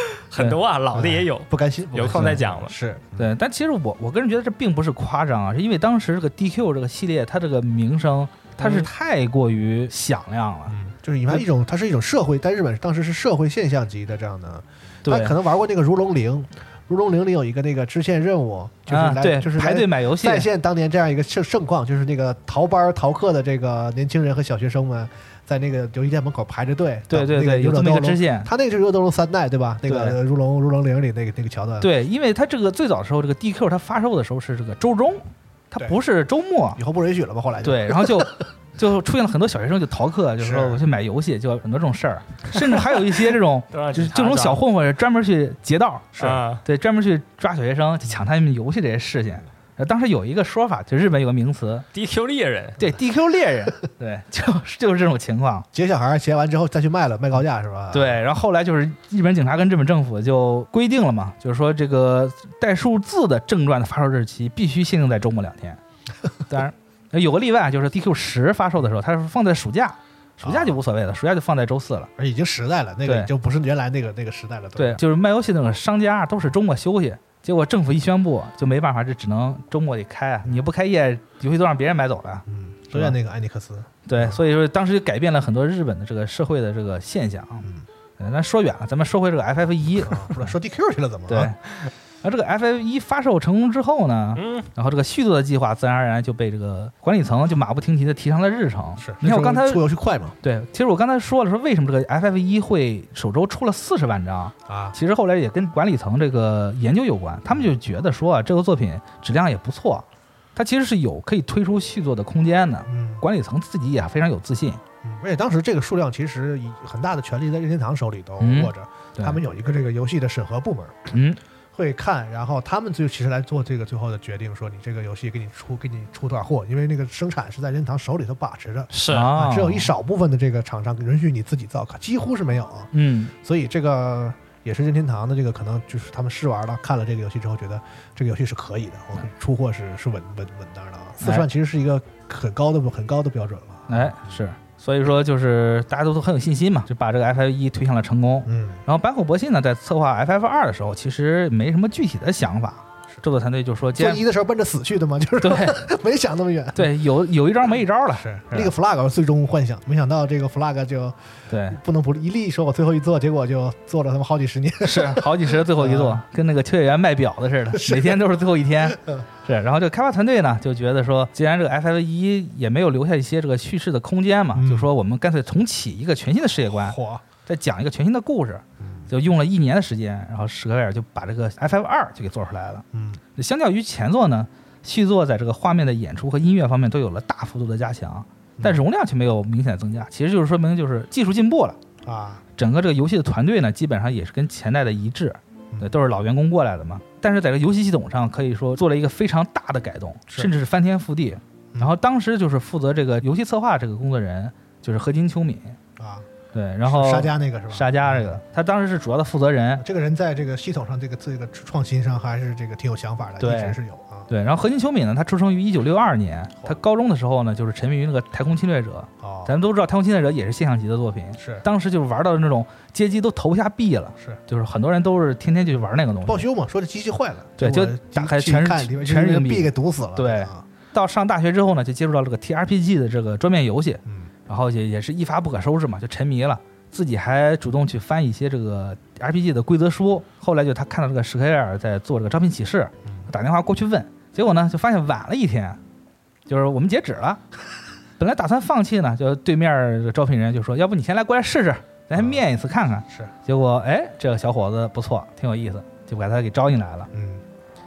很多啊，老的也有，不甘心，有空再讲吧。是对，但其实我我个人觉得这并不是夸张啊，是因为当时这个 DQ 这个系列它这个名声它是嗯太过于响亮了，就是你看一种，它是一种社会，在日本当时是社会现象级的这样的。他对，可能玩过那个如龙零，如龙零里有一个那个支线任务，就是啊来、对，就是来排队买游戏，再现当年这样一个盛盛况，就是那个逃班逃课的这个年轻人和小学生们在那个游戏店门口排着队。对对对，有有这啊么一个啊支线，他那个就是《幽斗龙三代》对吧？那对个如龙如龙零里那个那个桥段，，对，因为它这个最早的时候，这个 DQ 它发售的时候是这个周中，它对不是周末，以后不允许了吧？后来就对，然后就就出现了很多小学生就逃课，就是是说我去买游戏，就有很多这种事儿，甚至还有一些这种都让就是警察这种抓小混混专门去劫道，啊，对，专门去抓小学生，去抢他们游戏这些事情。呃当时有一个说法，就日本有个名词， DQ 猎人，对 DQ 猎人， 对，就是就是这种情况。劫小孩儿劫完之后再去卖了，卖高价是吧？对，然后后来就是日本警察跟日本政府就规定了嘛，就是说这个带数字的正传的发售日期必须限定在周末两天。当然，有个例外，就是 DQ 十发售的时候，它是放在暑假，暑假就无所谓了，暑假就放在周四了。而已经时代了，那对个已经不是原来那个那个时代了。都对，，就是卖游戏那个商家都是周末休息，结果政府一宣布就没办法，这只能周末得开啊，你不开业，游戏都让别人买走了。嗯，都怨那个艾尼克斯。对，所以说当时就改变了很多日本的这个社会的这个现象。嗯嗯，咱说远了，咱们说回这个 FF 一。啊，不是说 DQ 去了怎么对，了？然后这个 FF 一发售成功之后呢，嗯，然后这个续作的计划自然而然就被这个管理层就马不停蹄的提上了日程。是，你看我刚才那时候出游戏快嘛？对，其实我刚才说了，说为什么这个 FF 一会首周出了四十万张，啊，其实后来也跟管理层这个研究有关，他们就觉得说啊，这个作品质量也不错，它其实是有可以推出续作的空间的。嗯，管理层自己也非常有自信，嗯而且当时这个数量其实以很大的权力在任天堂手里都嗯握着，对他们有一个这个游戏的审核部门嗯，会看，然后他们就其实来做这个最后的决定，说你这个游戏给你出给你出多少货，因为那个生产是在任天堂手里头把持着。是啊只有一，少部分的这个厂商允许你自己造卡，几乎是没有啊。嗯，所以这个也是任天堂的这个可能就是他们试玩了，看了这个游戏之后，觉得这个游戏是可以的，我嗯们出货是是稳稳稳当的啊。四十万其实是一个很高的很高的标准了。啊哎，是，所以说就是大家都都很有信心嘛，就把这个 FF 一推向了成功。嗯，然后坂口博信呢，在策划 FF 二的时候，其实没什么具体的想法，制作团队就说，既做然一的时候奔着死去的嘛，就是对没想那么远。对有有一招没一招了，是那个 flag 我最终幻想，没想到这个 flag 就 对，不能不立一立，说我最后一做，结果就做了他们好几十年。是好几十最后一嗯座，跟那个秋叶原卖表的似的，每天都是最后一天。嗯是，然后这个开发团队呢就觉得说，既然这个 FF 一也没有留下一些这个叙事的空间嘛，嗯就说我们干脆重启一个全新的世界观，火，再讲一个全新的故事，嗯就用了一年的时间，然后史克威尔就把这个 FF 二就给做出来了。 嗯相较于前作呢，续作在这个画面的演出和音乐方面都有了大幅度的加强，嗯但容量却没有明显的增加，其实就是说明就是技术进步了。啊，整个这个游戏的团队呢，基本上也是跟前代的一致，嗯对，都是老员工过来的嘛。但是在这个游戏系统上，可以说做了一个非常大的改动，是甚至是翻天覆地。嗯然后当时就是负责这个游戏策划这个工作人就是河金秋敏，啊，对，然后沙加那个是吧？嗯沙加这个，他当时是主要的负责人，这个人在这个系统上，这个这个创新上还是这个挺有想法的，对一直是有啊。对。然后河金秋敏呢，他出生于一九六二年，他高中的时候呢，就是沉迷于那个《太空侵略者》，哦，咱们都知道《太空侵略者》也是现象级的作品，是当时就是玩到那种街机都投不下币了，是就是很多人都是天天就去玩那个东报西。修嘛，说这机器坏了，对结果就打开进去全是看里面全是硬币币给堵死了。对啊到上大学之后呢，就接触到这个 TRPG 的这个桌面游戏，嗯，然后也也是一发不可收拾嘛，就沉迷了。自己还主动去翻一些这个 RPG 的规则书。后来就他看到这个史克威尔在做这个招聘启事，打电话过去问，结果呢就发现晚了一天，就是我们截止了。本来打算放弃呢，就对面的招聘人就说：“要不你先来过来试试，咱先面一次看看。是，结果哎，这个小伙子不错，挺有意思，就把他给招进来了。嗯